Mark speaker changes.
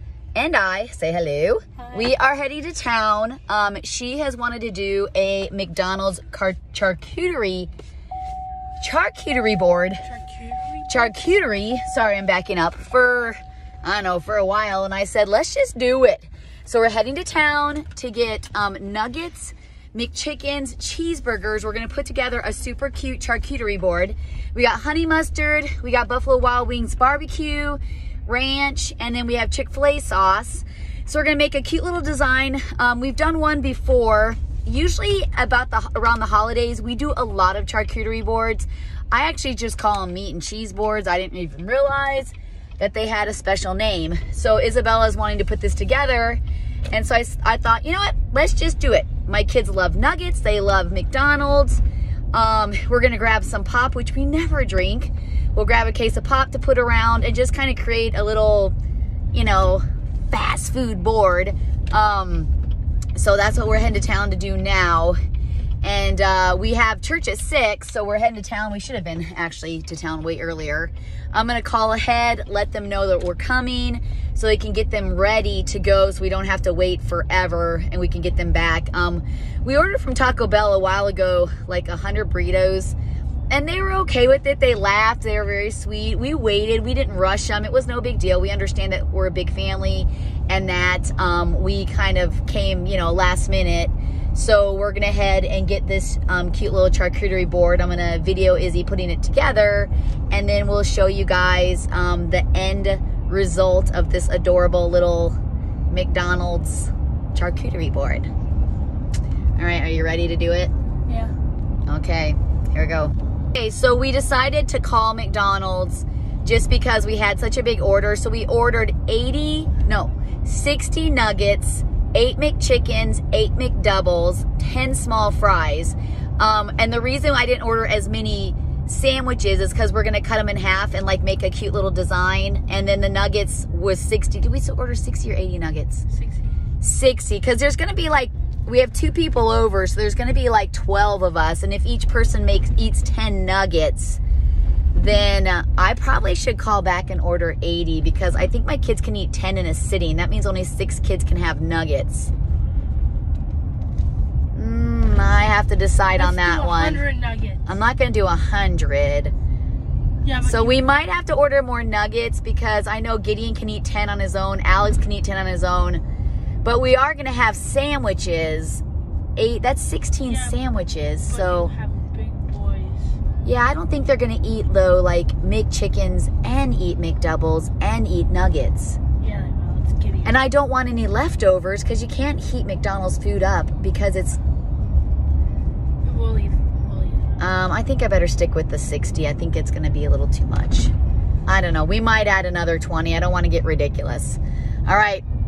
Speaker 1: and I say hello. We are heading to town. Um, she has wanted to do a McDonald's car- charcuterie charcuterie board. Charcuterie? Charcuterie. Sorry, I'm backing up for I don't know for a while, and I said let's just do it. So we're heading to town to get um, nuggets, McChickens, cheeseburgers. We're gonna put together a super cute charcuterie board. We got honey mustard, we got Buffalo Wild Wings barbecue, ranch, and then we have Chick-fil-A sauce. So we're gonna make a cute little design. Um, we've done one before. Usually about the around the holidays, we do a lot of charcuterie boards. I actually just call them meat and cheese boards. I didn't even realize that they had a special name. So Isabella's wanting to put this together. And so I, I thought, you know what, let's just do it. My kids love nuggets. They love McDonald's. Um, we're gonna grab some pop, which we never drink. We'll grab a case of pop to put around and just kind of create a little, you know, fast food board. Um, so that's what we're heading to town to do now. And uh, we have church at 6, so we're heading to town. We should have been actually to town way earlier. I'm to call ahead, let them know that we're coming so they can get them ready to go so we don't have to wait forever and we can get them back. Um, we ordered from Taco Bell a while ago like 100 burritos and they were okay with it. They laughed. They were very sweet. We waited. We didn't rush them. It was no big deal. We understand that we're a big family and that um, we kind of came, you know, last minute. So we're going to head and get this um, cute little charcuterie board. I'm going to video Izzy putting it together and then we'll show you guys um, the end result of this adorable little McDonald's charcuterie board. All right, are you ready to do it?
Speaker 2: Yeah.
Speaker 1: Okay, here we go. Okay, so we decided to call McDonald's just because we had such a big order. So we ordered 80, no, 60 nuggets, eight McChickens, eight McDoubles, 10 small fries. Um, and the reason I didn't order as many sandwiches is because we're going to cut them in half and like make a cute little design. And then the nuggets was 60. Did we still order 60 or 80 nuggets?
Speaker 2: 60.
Speaker 1: 60 because there's going to be like we have two people over so there's going to be like 12 of us and if each person makes eats 10 nuggets then uh, I probably should call back and order 80 because I think my kids can eat 10 in a sitting. That means only six kids can have nuggets. Mm, I have to decide on
Speaker 2: Let's
Speaker 1: that
Speaker 2: do
Speaker 1: one.
Speaker 2: nuggets.
Speaker 1: I'm not going to do a 100.
Speaker 2: Yeah,
Speaker 1: So we might have to order more nuggets because I know Gideon can eat 10 on his own, Alex can eat 10 on his own. But we are going to have sandwiches. Eight, that's 16
Speaker 2: Yeah,
Speaker 1: sandwiches. So,
Speaker 2: have big boys.
Speaker 1: yeah, I don't think they're going to eat though like McChickens and eat McDoubles and eat nuggets.
Speaker 2: Yeah, will. It's.
Speaker 1: And I don't want any leftovers because you can't heat McDonald's food up because it's
Speaker 2: we'll eat. We'll eat.
Speaker 1: Um, I think I better stick with the 60. I think it's going to be a little too much. I don't know. We might add another 20. I don't want to get ridiculous. All right.